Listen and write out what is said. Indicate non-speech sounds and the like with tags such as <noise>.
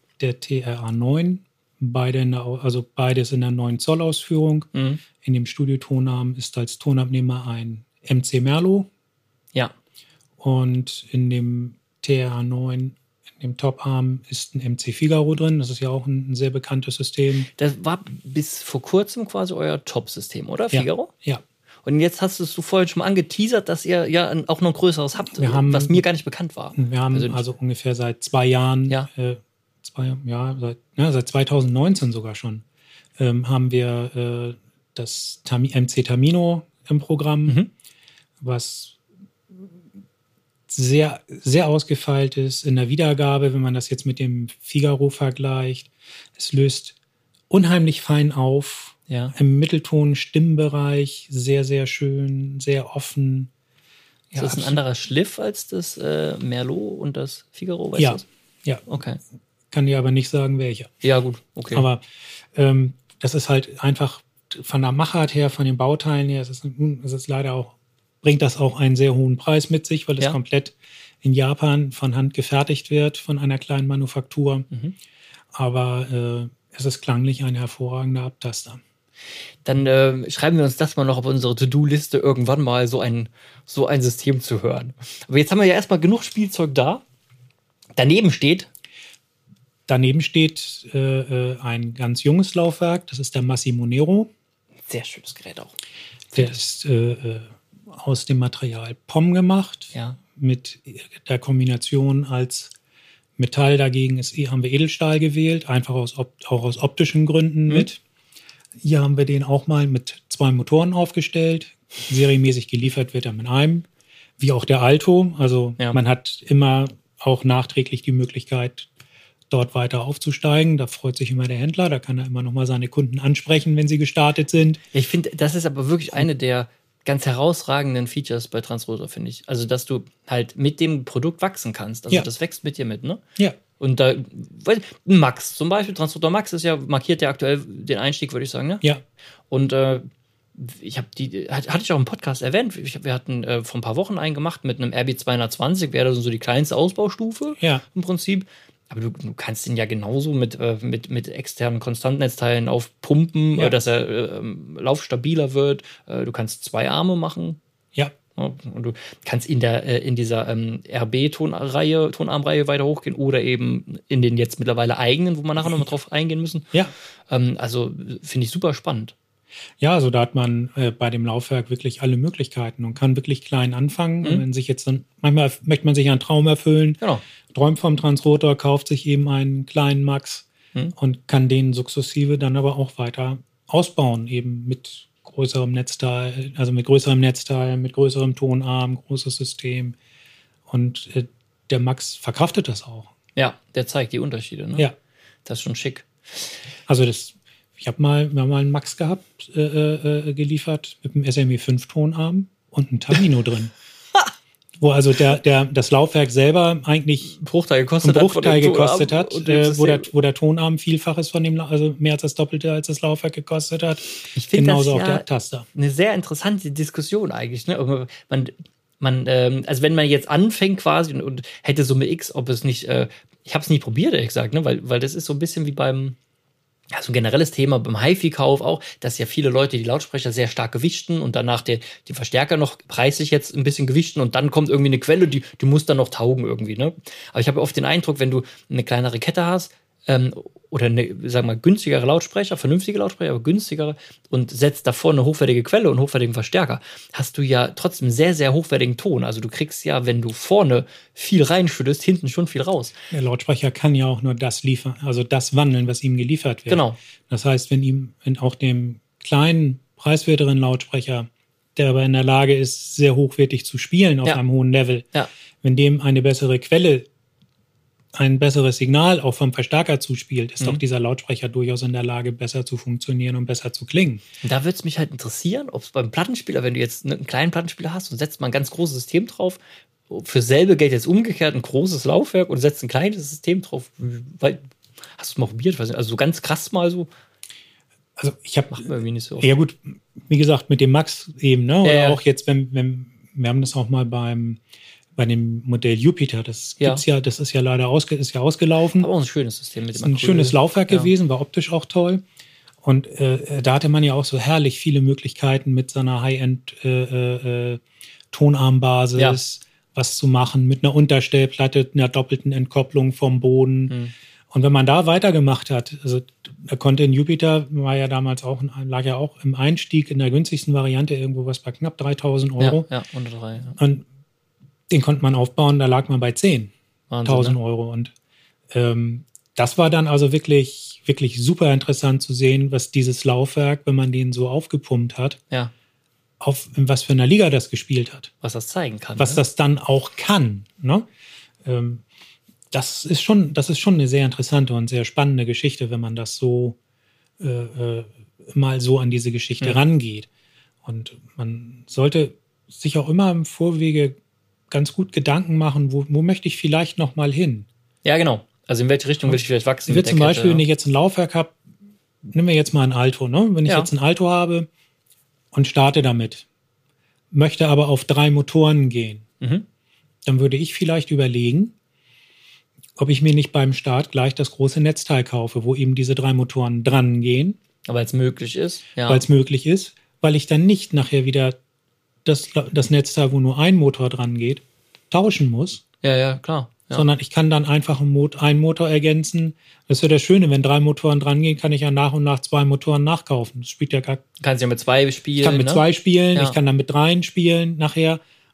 der TRA9. Beide in der, Au- also beides in der 9 Zoll Ausführung. Mhm. In dem Studio-Tonarm ist als Tonabnehmer ein MC Merlo Ja. Und in dem TR9, in dem Toparm, ist ein MC Figaro drin. Das ist ja auch ein, ein sehr bekanntes System. Das war bis vor kurzem quasi euer Top-System, oder? Figaro? Ja. Und jetzt hast du es du vorhin schon mal angeteasert, dass ihr ja ein- auch noch ein größeres habt, Wir haben- was mir gar nicht bekannt war. Und Wir haben Also- also, ungefähr seit zwei Jahren, Ja. äh, zwei, ja, seit, ja, seit 2019 sogar schon, ähm, haben wir äh, das Tami MC Tamino im Programm, Mhm. was sehr, sehr ausgefeilt ist in der Wiedergabe, wenn man das jetzt mit dem Figaro vergleicht. Es löst unheimlich fein auf. Ja. Im Mittelton, Stimmbereich, sehr, sehr schön, sehr offen. Ist das ein absolut. anderer Schliff als das äh, Merlot und das Figaro? Weißt Ja, du's? ja. Okay. Kann dir aber nicht sagen, welcher. Ja, gut. Okay. Aber ähm, das ist halt einfach von der Machart her, von den Bauteilen her, es ist, ein- es ist leider auch, bringt das auch einen sehr hohen Preis mit sich, weil es Ja. komplett in Japan von Hand gefertigt wird, von einer kleinen Manufaktur. Mhm. Aber äh, es ist klanglich ein hervorragender Abtaster. Dann äh, schreiben wir uns das mal noch auf unsere To-Do-Liste, irgendwann mal so ein, so ein System zu hören. Aber jetzt haben wir ja erstmal genug Spielzeug da. Daneben steht, Daneben steht äh, äh, ein ganz junges Laufwerk, das ist der Massimo Nero. sehr schönes Gerät auch. Der ist äh, äh, aus dem Material POM gemacht. Ja. mit der Kombination als Metall dagegen ist, haben wir Edelstahl gewählt, einfach aus, op- auch aus optischen Gründen Mhm. mit. Hier haben wir den auch mal mit zwei Motoren aufgestellt. Serienmäßig geliefert wird er mit einem, wie auch der Alto. Also Ja. man hat immer auch nachträglich die Möglichkeit, dort weiter aufzusteigen. Da freut sich immer der Händler, da kann er immer noch mal seine Kunden ansprechen, wenn sie gestartet sind. Ich finde, das ist aber wirklich eine der ganz herausragenden Features bei Transrosa, finde ich. Also, dass du halt mit dem Produkt wachsen kannst. Also, Ja. das wächst mit dir mit, ne? Ja, Und da, weiß, Max zum Beispiel, Transrotor Max ist ja, markiert ja aktuell den Einstieg, würde ich sagen, ne? ja, Und äh, ich habe die, hat- hatte ich auch im Podcast erwähnt, ich, wir hatten äh, vor ein paar Wochen einen gemacht mit einem RB220, wäre das so die kleinste Ausbaustufe Ja. im Prinzip. Aber du, du kannst ihn ja genauso mit, äh, mit, mit externen Konstantnetzteilen aufpumpen, Ja. äh, dass er äh, ähm, laufstabiler wird. Äh, du kannst zwei Arme machen. Ja, Ja, und du kannst in der äh, in dieser ähm, RB-Tonreihe, Tonarmreihe weiter hochgehen oder eben in den jetzt mittlerweile eigenen, wo wir nachher nochmal drauf eingehen müssen. ja. Ähm, also äh, finde ich super spannend. Ja, also da hat man äh, bei dem Laufwerk wirklich alle Möglichkeiten und kann wirklich klein anfangen. Und wenn sich jetzt dann, manchmal f- möchte man sich einen Traum erfüllen, Genau. träumt vom Transrotor, kauft sich eben einen kleinen Max und kann den sukzessive dann aber auch weiter ausbauen, eben mit größerem Netzteil, also mit größerem Netzteil, mit größerem Tonarm, großes System. Und äh, der Max verkraftet das auch. Ja, der zeigt die Unterschiede. Ne? Ja. Das ist schon schick. Also das, ich habe mal, wir haben mal einen Max gehabt, äh, äh, äh, geliefert mit einem SME 5 Tonarm und <laughs> einem Tamino drin. Wo also der, der, das Laufwerk selber eigentlich Ein Bruchteil einen gekostet hat. von Bruchteil dem gekostet Tonarm hat, und dem äh, wo, der, System. wo der Tonarm vielfaches von dem, La- also mehr als das Doppelte, als das Laufwerk gekostet hat. Ich find das Genauso auf ja- der Abtaster. eine sehr interessante Diskussion eigentlich. Ne? Aber Man, man, ähm, also wenn man jetzt anfängt quasi und, und hätte Summe X, ob es nicht, äh, ich habe es nie probiert, ehrlich gesagt, ne? weil, weil das ist so ein bisschen wie beim, ja, so ein generelles Thema beim HiFi-Kauf auch, dass ja viele Leute die Lautsprecher sehr stark gewichten und danach der, die Verstärker noch preislich jetzt ein bisschen gewichten und dann kommt irgendwie eine Quelle, die, die muss dann noch taugen irgendwie. Ne? Aber ich habe oft den Eindruck, wenn du eine kleinere Kette hast ähm, oder eine, sagen wir mal, günstigere Lautsprecher, vernünftige Lautsprecher, aber günstigere und setzt davor eine hochwertige Quelle und einen hochwertigen Verstärker, hast du ja trotzdem sehr, sehr hochwertigen Ton. Also du kriegst ja, wenn du vorne viel reinschüttest, hinten schon viel raus. Der Lautsprecher kann ja auch nur das liefern, also das wandeln, was ihm geliefert wird. Genau. Das heißt, wenn ihm, wenn auch dem kleinen, preiswerteren Lautsprecher, der aber in der Lage ist, sehr hochwertig zu spielen auf Ja. einem hohen Level, Ja. wenn dem eine bessere Quelle, ein besseres Signal auch vom Verstärker zuspielt, ist doch Mhm. dieser Lautsprecher durchaus in der Lage, besser zu funktionieren und besser zu klingen. Und da würde es mich halt interessieren, ob es beim Plattenspieler, wenn du jetzt ne- einen kleinen Plattenspieler hast und setzt mal ein ganz großes System drauf, für selbe Geld jetzt umgekehrt ein großes Laufwerk und setzt ein kleines System drauf. Weil, hast du es mal probiert? Weiß nicht, Also so ganz krass mal so. Also ich habe Macht man irgendwie nicht so oft. Ja, gut, wie gesagt, mit dem Max eben, ne? Oder Ja, ja. auch jetzt, wenn, wenn, wir haben das auch mal beim bei dem Modell Jupiter, das Ja. gibt's ja, das ist ja leider ausge, ist ja ausgelaufen. Aber auch ein schönes System mit ist dem ein Acryl. schönes Laufwerk Ja. gewesen, war optisch auch toll. Und äh, äh, da hatte man ja auch so herrlich viele Möglichkeiten mit seiner High-End äh, äh, Tonarmbasis Ja. was zu machen, mit einer Unterstellplatte, einer doppelten Entkopplung vom Boden. Hm. Und wenn man da weitergemacht hat, also er konnte in Jupiter, war ja damals auch, ein- lag ja auch im Einstieg in der günstigsten Variante irgendwo was bei knapp 3000 Euro. Ja, ja, unter drei. Ja. Und den konnte man aufbauen, da lag man bei 10. Wahnsinn, 1000 ne? Euro. Und ähm, das war dann also wirklich, wirklich super interessant zu sehen, was dieses Laufwerk, wenn man den so aufgepumpt hat, Ja, auf in was für einer Liga das gespielt hat. was das zeigen kann. Was ne? das dann auch kann. Ne? Ähm, das ist schon, das ist schon eine sehr interessante und sehr spannende Geschichte, wenn man das so äh, äh, mal so an diese Geschichte rangeht. Und man sollte sich auch immer im Vorwege ganz gut Gedanken machen, wo, wo möchte ich vielleicht noch mal hin? Ja, genau. Also in welche Richtung will ich vielleicht wachsen? Ich mit der will zum Beispiel, Kette, wenn ne? ich jetzt ein Laufwerk habe, nehmen wir jetzt mal ein Alto, ne? Wenn ich Ja. jetzt ein Alto habe und starte damit, möchte aber auf drei Motoren gehen, Mhm. dann würde ich vielleicht überlegen, ob ich mir nicht beim Start gleich das große Netzteil kaufe, wo eben diese drei Motoren dran gehen, Aber es möglich ist. Ja. weil es möglich ist, weil ich dann nicht nachher wieder das, das Netzteil, wo nur ein Motor dran geht, tauschen muss ja, ja, klar. Ja. sondern ich kann dann einfach einen, Mot einen Motor ergänzen. Das ist ja das Schöne, wenn drei Motoren dran gehen, kann ich ja nach und nach zwei Motoren nachkaufen. Das spielt ja gar, Kannst ja mit zwei spielen. ich kann mit ne? zwei spielen, Ja. ich kann dann mit dreien spielen nachher,